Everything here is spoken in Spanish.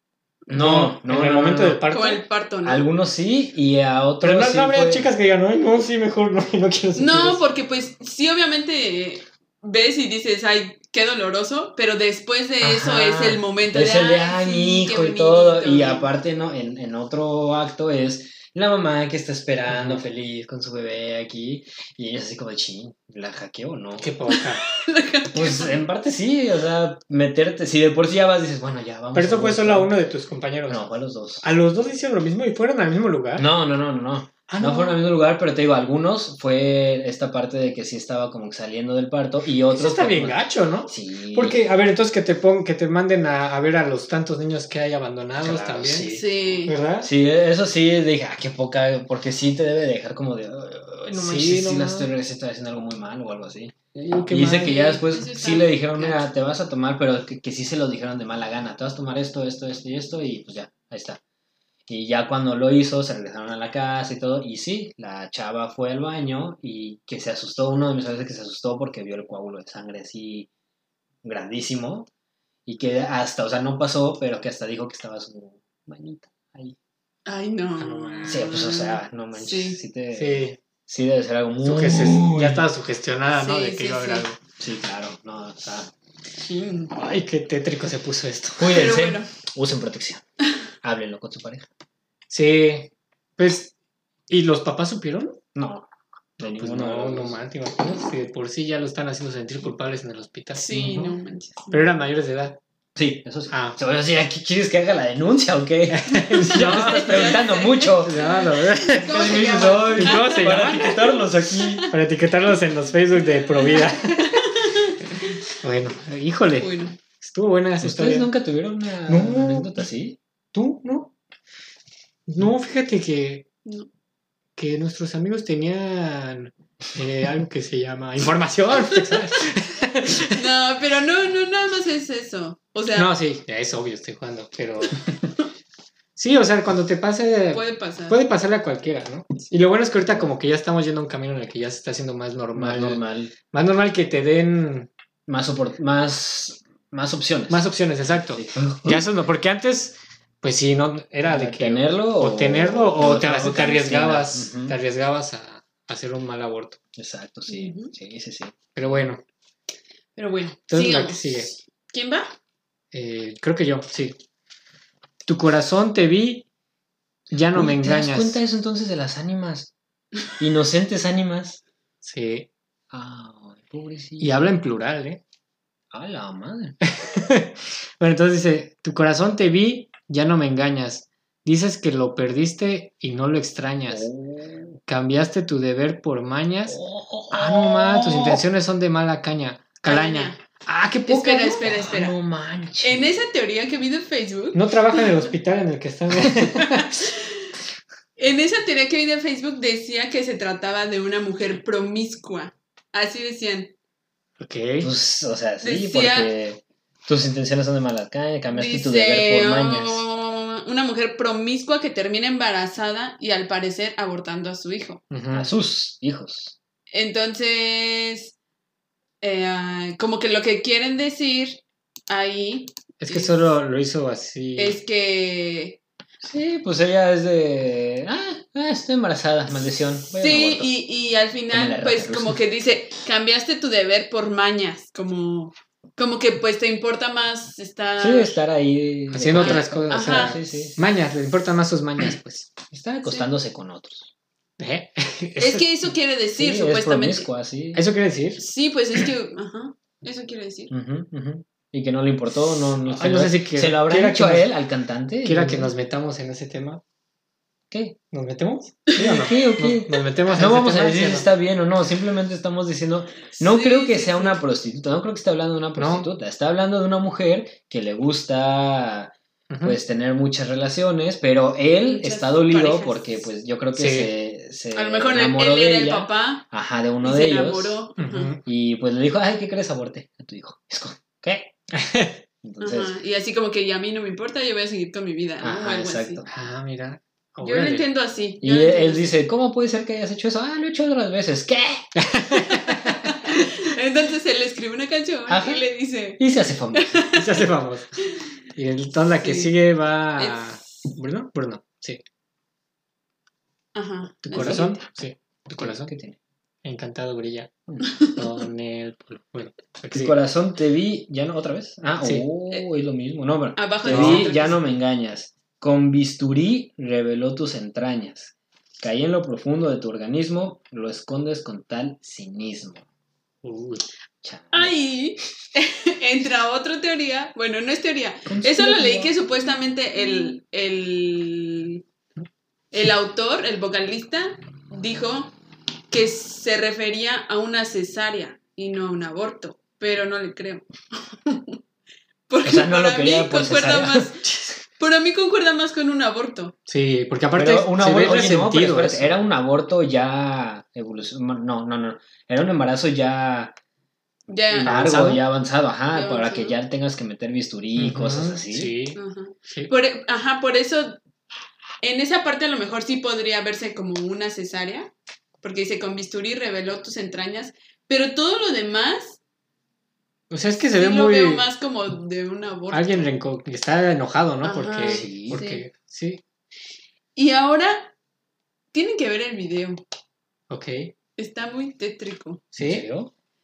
No, no, En no, el no, momento no. del parto. Como el parto, ¿no? Algunos sí y a otros Pero no, sí no habría fue- chicas que digan, ay, no, sí, mejor no, no quiero sentir No, eso". porque pues sí, obviamente eh, ves y dices, ay, qué doloroso, pero después de eso Ajá, es el momento Es el de, ay, mi sí, qué hijo y bonito". todo. Y aparte, ¿no? En, en otro acto es la mamá que está esperando feliz con su bebé aquí. Y ella así como, ching, ¿la hackeó o no? Qué poca. Pues en parte sí, o sea, meterte. Si de por sí ya vas, dices, bueno, ya vamos. Pero eso a fue gusto". solo Ah, a uno de tus compañeros. No, fue a los dos. A los dos le hicieron lo mismo y fueron al mismo lugar. No, no, no, no, no. Ah, No fueron al mismo lugar, pero te digo, algunos fue esta parte de que sí estaba como saliendo del parto y otros. Eso está fue bien como- gacho, ¿no? Sí. Porque, a ver, entonces que te pon- que te manden a, a ver a los tantos niños que hay abandonados Claro, también. sí. Sí. ¿Verdad? Sí, eso sí, dije, ah, qué poca, porque sí te debe dejar como de, "Ay, no Sí, manches, no sí, la manches. estoy, sí estoy haciendo algo muy mal o algo así. Y qué Y dice mal. que ya después Eso está sí le dijeron, gacho. mira, te vas a tomar, pero que, que sí se lo dijeron de mala gana, te vas a tomar esto, esto, esto y esto, y pues ya, ahí está. Y ya cuando lo hizo, se regresaron a la casa y todo, y sí, la chava fue al baño y que se asustó, uno de mis amigos que se asustó porque vio el coágulo de sangre así grandísimo, y que hasta, o sea, no pasó, pero que hasta dijo que estaba su manita ahí. Ay, Ah, no no. manches. Sí, pues, o sea, no manches, Sí. sí, te... Sí, Sí, debe ser algo muy... suges- ya estaba sugestionada, ¿no? Sí, De que sí, iba a haber sí. algo. Sí, claro, no, o sea... Chin. Ay, qué tétrico se puso esto. Pero Cuídense, bueno, usen protección. Háblenlo con su pareja. Sí, pues, ¿y los papás supieron? No, de Pues ninguno de no, los no dos. mal, te imaginas, si de por sí ya lo están haciendo sentir culpables en el hospital. sí, no manches. Pero eran mayores de edad. Sí, eso sí. Ah. Se voy a decir, ¿aquí quieres que haga la denuncia o qué? ya me estás sí, preguntando ya sé. mucho. Ya, la verdad. ¿Cómo se Sí, llama? soy. ¿Cómo se Para llaman? etiquetarlos aquí. Para etiquetarlos en los Facebook de Provida. bueno, híjole, Bueno, estuvo buena esa ¿Ustedes historia. nunca tuvieron una pues No. una anécdota así? ¿Tú? ¿No? No, fíjate que, No. que nuestros amigos tenían eh, algo que se llama información. no, pero no, no, nada más es eso. O sea, No, sí, es obvio, estoy jugando, pero... Sí, o sea, cuando te pase... Puede, puede pasar. pasarle a cualquiera, ¿no? Y lo bueno es que ahorita como que ya estamos yendo a un camino en el que ya se está haciendo más normal. Más normal. Más normal que te den Más, opor- más, más opciones. más opciones, exacto. Sí. Ya eso no, porque antes... Pues sí, no, era de que ¿Tenerlo o tenerlo o, te, otra te clandestina. arriesgabas, Ujú. te arriesgabas a hacer un mal aborto. Exacto, sí. Ujú. Sí, sí, sí. Pero bueno, Pero bueno, Entonces, la sigamos. que sigue. ¿Quién va? eh, creo que yo, sí. Tu corazón te vi, ya no me Uy, ¿Te das engañas. cuenta eso entonces de las ánimas? Inocentes ánimas. Sí. Ay, pobrecito. Y habla en plural, ¿eh? A la madre. Bueno, entonces dice, tu corazón te vi, ya no me engañas. Dices que lo perdiste y no lo extrañas. Cambiaste tu deber por mañas. Ah, no ma, Oh, Oh. tus intenciones son de mala caña. Calaña. Ah, qué poca. Espera, ¿no? espera, espera. Ah, No manches. En esa teoría que vi de Facebook, No trabaja en el hospital en el que están. en esa teoría que vi de Facebook decía que se trataba de una mujer promiscua. Así decían. ok. Pues, o sea, sí, Decía- porque tus intenciones son de mala caña, cambiaste tu deber Dice, por mañas. "Oh, una mujer promiscua que termina embarazada y al parecer abortando a su hijo. Ujú. A sus hijos. Entonces, eh, como que lo que quieren decir ahí Es que solo lo hizo así. es que Sí, pues ella es de. Ah, ah, estoy embarazada, maldición. Voy al sí, aborto. y, y al Como la final, rata pues rusa. como que dice, cambiaste tu deber por mañas, como, como que pues te importa más estar... Sí, estar ahí. Haciendo Ah, otras cosas, o sea, Ajá. sí, sí. Mañas, le importan más sus mañas, pues. Estar acostándose con otros. ¿Eh? Es que eso quiere decir, es supuestamente. promiscua, sí. ¿Eso quiere decir? Sí, pues es que, ajá, eso quiere decir. Ujú, ujú. Y que no le importó, no, no, Ay, se, Ah, no lo, sé si quiera- se lo habrá quiera dicho que a nos- él, al cantante. Quiera que nos metamos en ese tema. ¿Qué? ¿Nos metemos? ¿Sí o no? ¿Qué o qué? No, Nos metemos No en vamos ese a tema, decir ¿sí o si no? está bien o no, simplemente estamos diciendo, no Sí, creo que sí, sea sí. una prostituta, no creo que esté hablando de una prostituta, está hablando de una mujer que le gusta Ujú. pues tener muchas relaciones, pero él Muchas está dolido parejas. porque pues yo creo que Sí. se, se A lo mejor él, enamoró él de era el ella, papá ajá, de y uno se de ellos enamoró. Ujú. ajá, y pues le dijo, "Ay, ¿qué crees aborte a tu hijo?" Es como, ¿qué? Entonces, ajá, Y así como que y a mí no me importa, yo voy a seguir con mi vida, ¿no? ajá, o algo exacto. así. Ah, mira. Yo lo Órale. entiendo así. Y yo lo él, entiendo él dice, "¿Cómo puede ser que hayas hecho eso?" "Ah, lo he hecho otras veces." ¿Qué? Entonces él le escribe una canción Ajá. y le dice. Y se hace famoso. Se hace famoso. Y entonces la que Sí. sigue Ah. va. a- es- ¿Bruno? Bruno, sí. Ajá. Tu la corazón. siguiente. Sí. Tu corazón. ¿Qué tiene? Encantado brilla. Con el. polo. Bueno, la que Tu sigue. corazón te vi, ya no, otra vez. Ah, Sí. oh, es lo mismo. No, pero Abajo te de vi, nosotros. ya no me engañas. Con bisturí reveló tus entrañas. Caí en lo profundo de tu organismo, lo escondes con tal cinismo. Uy. Chale. Ahí entra otra teoría. Bueno, no es teoría. Conspira. Eso lo leí que supuestamente el, el, el autor, el vocalista, dijo que se refería a una cesárea y no a un aborto. Pero no le creo. Porque O sea, no lo para mí quería por concuerda cesárea. más. Para mí concuerda más con un aborto. Sí, porque aparte. Pero un se ve aborto, oye, no, pero resentido espérate, eso. era un aborto ya evolucionado. No, no, no. Era un embarazo ya Ya. largo, Avanzado. ya avanzado, ajá, Ya para avanzado. que ya tengas que meter bisturí y Ujú, cosas así. Sí. Ajá. sí. Por, e, ajá, por eso, en esa parte a lo mejor sí podría verse como una cesárea, porque dice, con bisturí reveló tus entrañas, pero todo lo demás O sea, es que se sí ve lo muy. veo más como de un aborto. Alguien renco- que está enojado, ¿no? Ajá, porque. sí. porque... Sí. Y ahora, tienen que ver el video, Ok. está muy tétrico. ¿En Sí. serio?